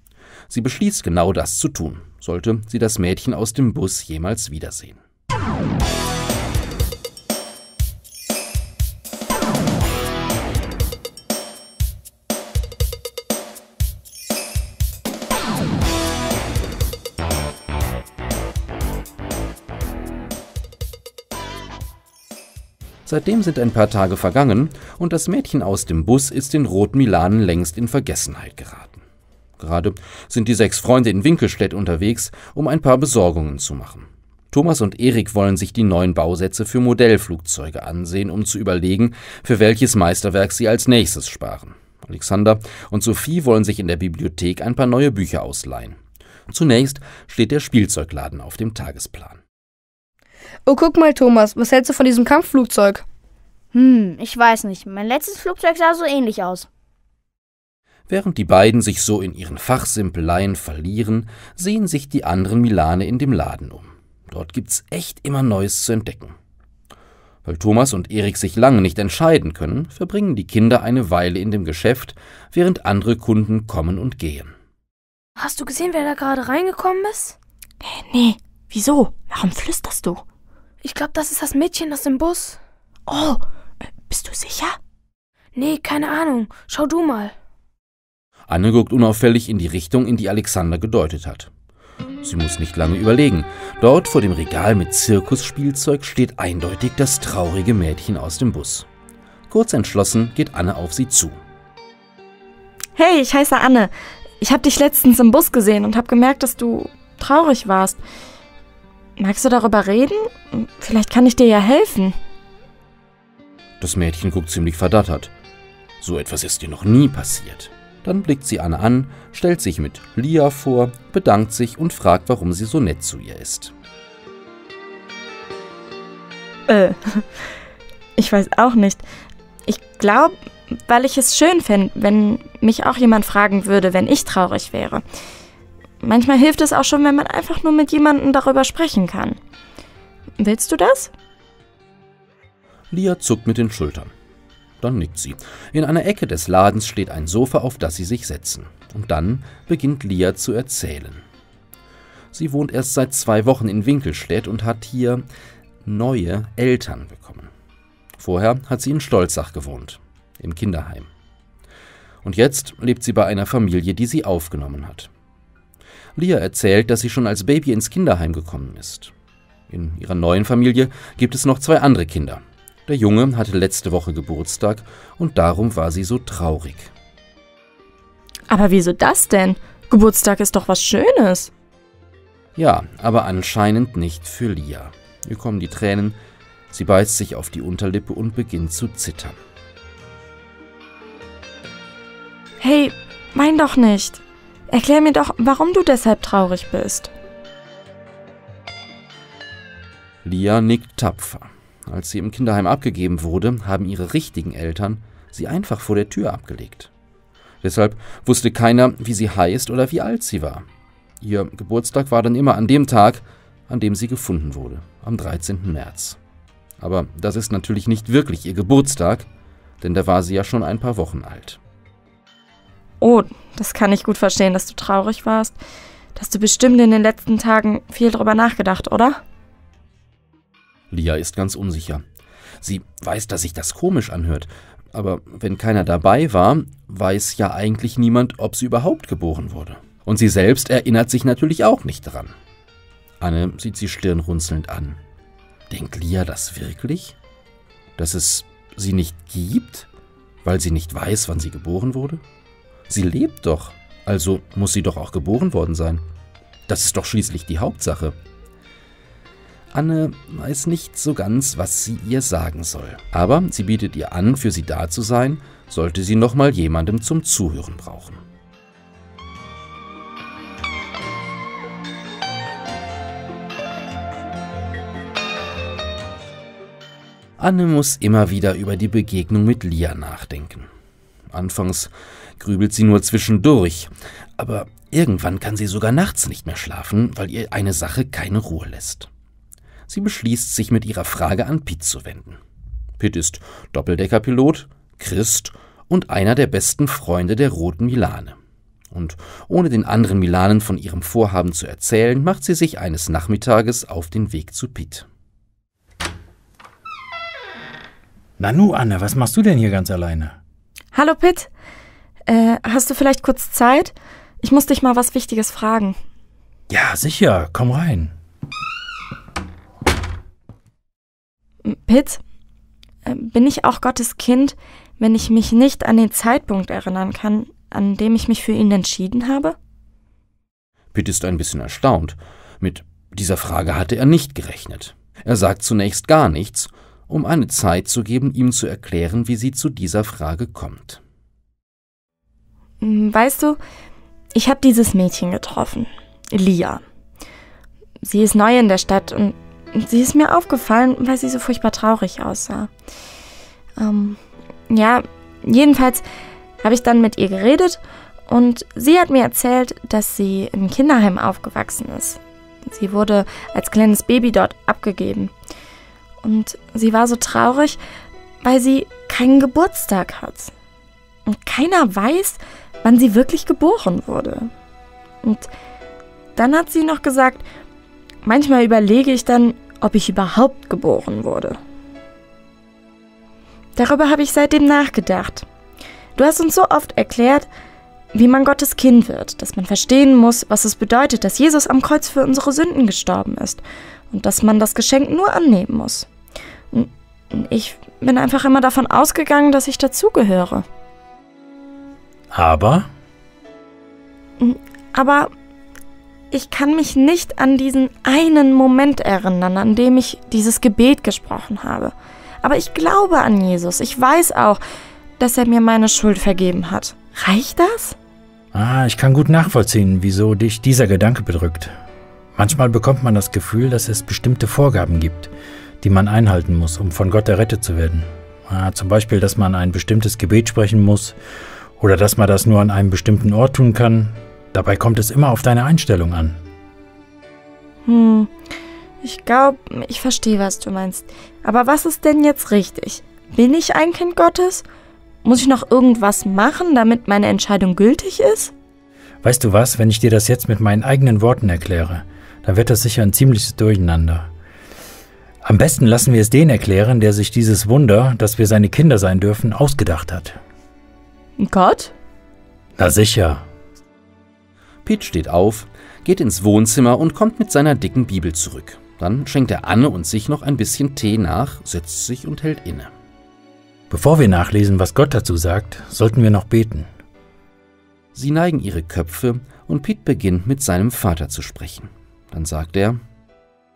Sie beschließt genau das zu tun, sollte sie das Mädchen aus dem Bus jemals wiedersehen. Seitdem sind ein paar Tage vergangen und das Mädchen aus dem Bus ist in Rot-Milanen längst in Vergessenheit geraten. Gerade sind die sechs Freunde in Winkelstedt unterwegs, um ein paar Besorgungen zu machen. Thomas und Erik wollen sich die neuen Bausätze für Modellflugzeuge ansehen, um zu überlegen, für welches Meisterwerk sie als nächstes sparen. Alexander und Sophie wollen sich in der Bibliothek ein paar neue Bücher ausleihen. Zunächst steht der Spielzeugladen auf dem Tagesplan. Oh, guck mal, Thomas, was hältst du von diesem Kampfflugzeug? Hm, ich weiß nicht. Mein letztes Flugzeug sah so ähnlich aus. Während die beiden sich so in ihren Fachsimpeleien verlieren, sehen sich die anderen Milane in dem Laden um. Dort gibt's echt immer Neues zu entdecken. Weil Thomas und Erik sich lange nicht entscheiden können, verbringen die Kinder eine Weile in dem Geschäft, während andere Kunden kommen und gehen. Hast du gesehen, wer da gerade reingekommen ist? Hey, nee, wieso? Warum flüsterst du? Ich glaube, das ist das Mädchen aus dem Bus. Oh, äh, bist du sicher? Nee, keine Ahnung. Schau du mal. Anne guckt unauffällig in die Richtung, in die Alexander gedeutet hat. Sie muss nicht lange überlegen. Dort vor dem Regal mit Zirkusspielzeug steht eindeutig das traurige Mädchen aus dem Bus. Kurz entschlossen geht Anne auf sie zu. Hey, ich heiße Anne. Ich habe dich letztens im Bus gesehen und habe gemerkt, dass du traurig warst. Magst du darüber reden? Vielleicht kann ich dir ja helfen. Das Mädchen guckt ziemlich verdattert. So etwas ist ihr noch nie passiert. Dann blickt sie Anne an, stellt sich mit Lia vor, bedankt sich und fragt, warum sie so nett zu ihr ist. Äh, ich weiß auch nicht. Ich glaube, weil ich es schön fände, wenn mich auch jemand fragen würde, wenn ich traurig wäre. Manchmal hilft es auch schon, wenn man einfach nur mit jemandem darüber sprechen kann. Willst du das? Lia zuckt mit den Schultern. Dann nickt sie. In einer Ecke des Ladens steht ein Sofa, auf das sie sich setzen. Und dann beginnt Lia zu erzählen. Sie wohnt erst seit zwei Wochen in Winkelstedt und hat hier neue Eltern bekommen. Vorher hat sie in Stolzach gewohnt, im Kinderheim. Und jetzt lebt sie bei einer Familie, die sie aufgenommen hat. Lia erzählt, dass sie schon als Baby ins Kinderheim gekommen ist. In ihrer neuen Familie gibt es noch zwei andere Kinder. Der Junge hatte letzte Woche Geburtstag und darum war sie so traurig. Aber wieso das denn? Geburtstag ist doch was Schönes. Ja, aber anscheinend nicht für Lia. Ihr kommen die Tränen, sie beißt sich auf die Unterlippe und beginnt zu zittern. Hey, wein doch nicht. Erklär mir doch, warum du deshalb traurig bist. Lia nickt tapfer. Als sie im Kinderheim abgegeben wurde, haben ihre richtigen Eltern sie einfach vor der Tür abgelegt. Deshalb wusste keiner, wie sie heißt oder wie alt sie war. Ihr Geburtstag war dann immer an dem Tag, an dem sie gefunden wurde, am 13. März. Aber das ist natürlich nicht wirklich ihr Geburtstag, denn da war sie ja schon ein paar Wochen alt. Oh, das kann ich gut verstehen, dass du traurig warst. Dass du bestimmt in den letzten Tagen viel drüber nachgedacht, oder? Lia ist ganz unsicher. Sie weiß, dass sich das komisch anhört, aber wenn keiner dabei war, weiß ja eigentlich niemand, ob sie überhaupt geboren wurde. Und sie selbst erinnert sich natürlich auch nicht daran. Anne sieht sie stirnrunzelnd an. Denkt Lia das wirklich? Dass es sie nicht gibt, weil sie nicht weiß, wann sie geboren wurde? Sie lebt doch, also muss sie doch auch geboren worden sein. Das ist doch schließlich die Hauptsache. Anne weiß nicht so ganz, was sie ihr sagen soll. Aber sie bietet ihr an, für sie da zu sein, sollte sie noch mal jemandem zum Zuhören brauchen. Anne muss immer wieder über die Begegnung mit Lia nachdenken. Anfangs grübelt sie nur zwischendurch, aber irgendwann kann sie sogar nachts nicht mehr schlafen, weil ihr eine Sache keine Ruhe lässt. Sie beschließt, sich mit ihrer Frage an Pitt zu wenden. Pitt ist Doppeldeckerpilot, Christ und einer der besten Freunde der Roten Milane. Und ohne den anderen Milanen von ihrem Vorhaben zu erzählen, macht sie sich eines Nachmittages auf den Weg zu Pitt. Nanu, Anne, was machst du denn hier ganz alleine? Hallo Pitt. Äh, hast du vielleicht kurz Zeit? Ich muss dich mal was Wichtiges fragen. Ja, sicher, komm rein. Pitt, äh, bin ich auch Gottes Kind, wenn ich mich nicht an den Zeitpunkt erinnern kann, an dem ich mich für ihn entschieden habe? Pitt ist ein bisschen erstaunt. Mit dieser Frage hatte er nicht gerechnet. Er sagt zunächst gar nichts, um eine Zeit zu geben, ihm zu erklären, wie sie zu dieser Frage kommt. Hm, weißt du, ich habe dieses Mädchen getroffen, Lia. Sie ist neu in der Stadt und sie ist mir aufgefallen, weil sie so furchtbar traurig aussah. Ähm, ja, jedenfalls habe ich dann mit ihr geredet und sie hat mir erzählt, dass sie im Kinderheim aufgewachsen ist. Sie wurde als kleines Baby dort abgegeben. Und sie war so traurig, weil sie keinen Geburtstag hat. Und keiner weiß, wann sie wirklich geboren wurde. Und dann hat sie noch gesagt, manchmal überlege ich dann, ob ich überhaupt geboren wurde. Darüber habe ich seitdem nachgedacht. Du hast uns so oft erklärt, wie man Gottes Kind wird, dass man verstehen muss, was es bedeutet, dass Jesus am Kreuz für unsere Sünden gestorben ist und dass man das Geschenk nur annehmen muss. Ich bin einfach immer davon ausgegangen, dass ich dazugehöre. Aber? Aber ich kann mich nicht an diesen einen Moment erinnern, an dem ich dieses Gebet gesprochen habe. Aber ich glaube an Jesus. Ich weiß auch, dass er mir meine Schuld vergeben hat. Reicht das? Ah, ich kann gut nachvollziehen, wieso dich dieser Gedanke bedrückt. Manchmal bekommt man das Gefühl, dass es bestimmte Vorgaben gibt, die man einhalten muss, um von Gott errettet zu werden. Ah, zum Beispiel, dass man ein bestimmtes Gebet sprechen muss oder dass man das nur an einem bestimmten Ort tun kann. Dabei kommt es immer auf deine Einstellung an. Hm, ich glaube, ich verstehe, was du meinst. Aber was ist denn jetzt richtig? Bin ich ein Kind Gottes? Muss ich noch irgendwas machen, damit meine Entscheidung gültig ist? Weißt du was, wenn ich dir das jetzt mit meinen eigenen Worten erkläre, dann wird das sicher ein ziemliches Durcheinander. Am besten lassen wir es den erklären, der sich dieses Wunder, dass wir seine Kinder sein dürfen, ausgedacht hat. Gott? Na sicher. Pete steht auf, geht ins Wohnzimmer und kommt mit seiner dicken Bibel zurück. Dann schenkt er Anne und sich noch ein bisschen Tee nach, setzt sich und hält inne. Bevor wir nachlesen, was Gott dazu sagt, sollten wir noch beten. Sie neigen ihre Köpfe und Pete beginnt mit seinem Vater zu sprechen. Dann sagt er,